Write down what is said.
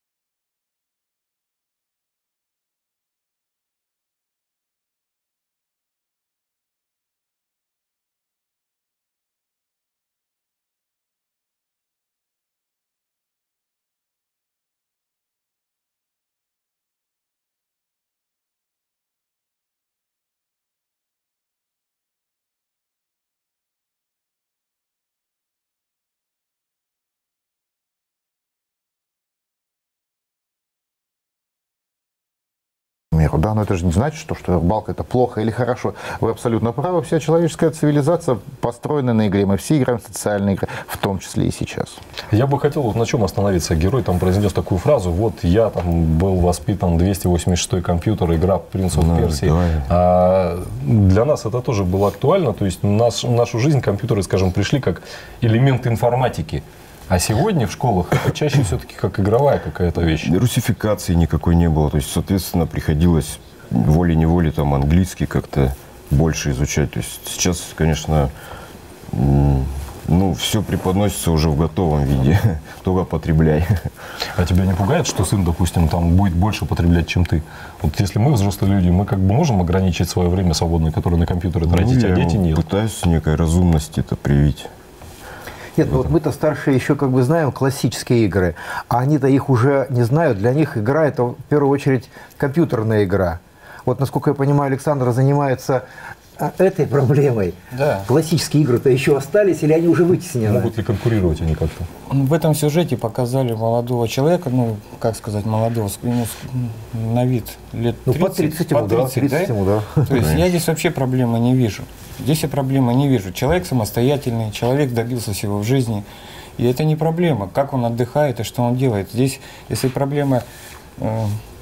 примеру, да, но это же не значит, что, что рыбалка это плохо или хорошо. Вы абсолютно правы, вся человеческая цивилизация построена на игре, мы все играем в социальные игры, в том числе и сейчас. Я бы хотел вот на чем остановиться. Герой там произнес такую фразу, вот я там был воспитан 286 компьютер, игра «Принц Ну, Персии». А для нас это тоже было актуально, то есть наш, нашу жизнь компьютеры, скажем, пришли как элемент информатики. А сегодня в школах это чаще все-таки как игровая какая-то вещь. Русификации никакой не было. То есть, соответственно, приходилось волей-неволей там английский как-то больше изучать. То есть сейчас, конечно, ну, все преподносится уже в готовом виде. Только потребляй. А тебя не пугает, что сын, допустим, там будет больше потреблять, чем ты? Вот если мы взрослые люди, мы как бы можем ограничить свое время свободное, которое на компьютере тратить, Ну, а дети нет. Пытаюсь некой разумности это привить. Нет, ну вот мы-то старшие еще как бы знаем классические игры, а они-то их уже не знают. Для них игра – это в первую очередь компьютерная игра. Вот, насколько я понимаю, Александр занимается а, этой проблемой. Да. Классические игры-то еще остались или они уже вытеснены? Могут ли конкурировать они как-то? В этом сюжете показали молодого человека, ну, как сказать, молодого, ему с- на вид лет 30. Ну, под 30 ему, под да, 30, 30 ему, да. То есть я здесь вообще проблемы не вижу. Здесь я проблемы не вижу. Человек самостоятельный, человек добился всего в жизни. И это не проблема, как он отдыхает и что он делает. Здесь, если проблема э,